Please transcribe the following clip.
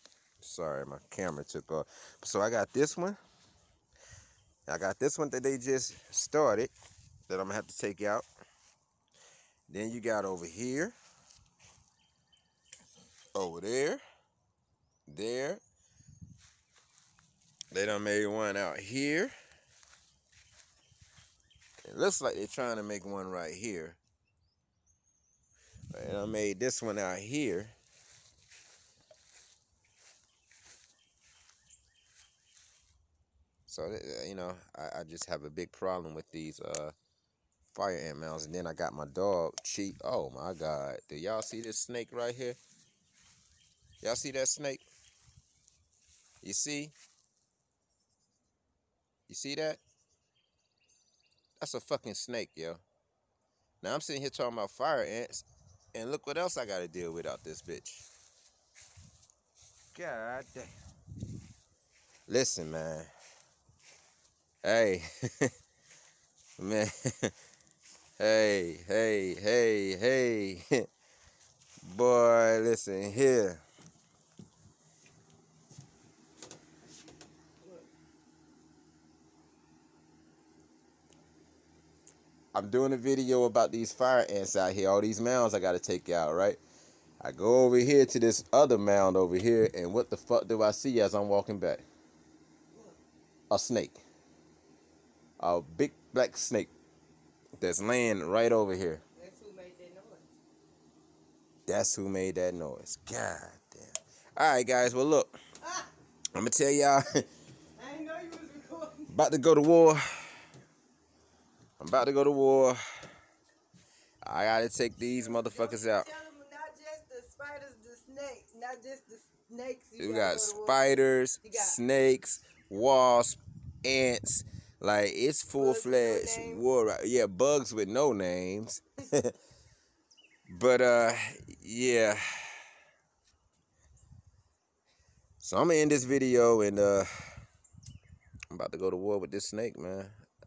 sorry, my camera took off. So I got this one. I got this one that they just started that I'm gonna have to take out. Then you got over here, over there, there. They done made one out here. It looks like they're trying to make one right here. And I made this one out here. So, uh, you know, I, I, just have a big problem with these uh, fire ant mounds. And then I got my dog, Cheap. Oh, my God. Do y'all see this snake right here? Y'all see that snake? You see? You see that? That's a fucking snake, yo. Now I'm sitting here talking about fire ants, and look what else I gotta deal with out this bitch. God damn. Listen, man. Hey. man. hey, hey, hey, hey. Boy, listen here. I'm doing a video about these fire ants out here. All these mounds I got to take out, right? I go over here to this other mound over here, and what the fuck do I see as I'm walking back? A snake. A big black snake that's laying right over here. That's who made that noise. That's who made that noise. God damn. All right, guys. Well, look. Ah. I'm going to tell y'all. I didn't know you was recording. About to go to war. I'm about to go to war. I gotta take these motherfuckers out. not just the spiders, the snakes, not just the snakes. You we got go spiders, got snakes, wasps, ants. Like it's full fledged no war. Yeah, bugs with no names. but uh, yeah. So I'm gonna end this video and uh, I'm about to go to war with this snake, man.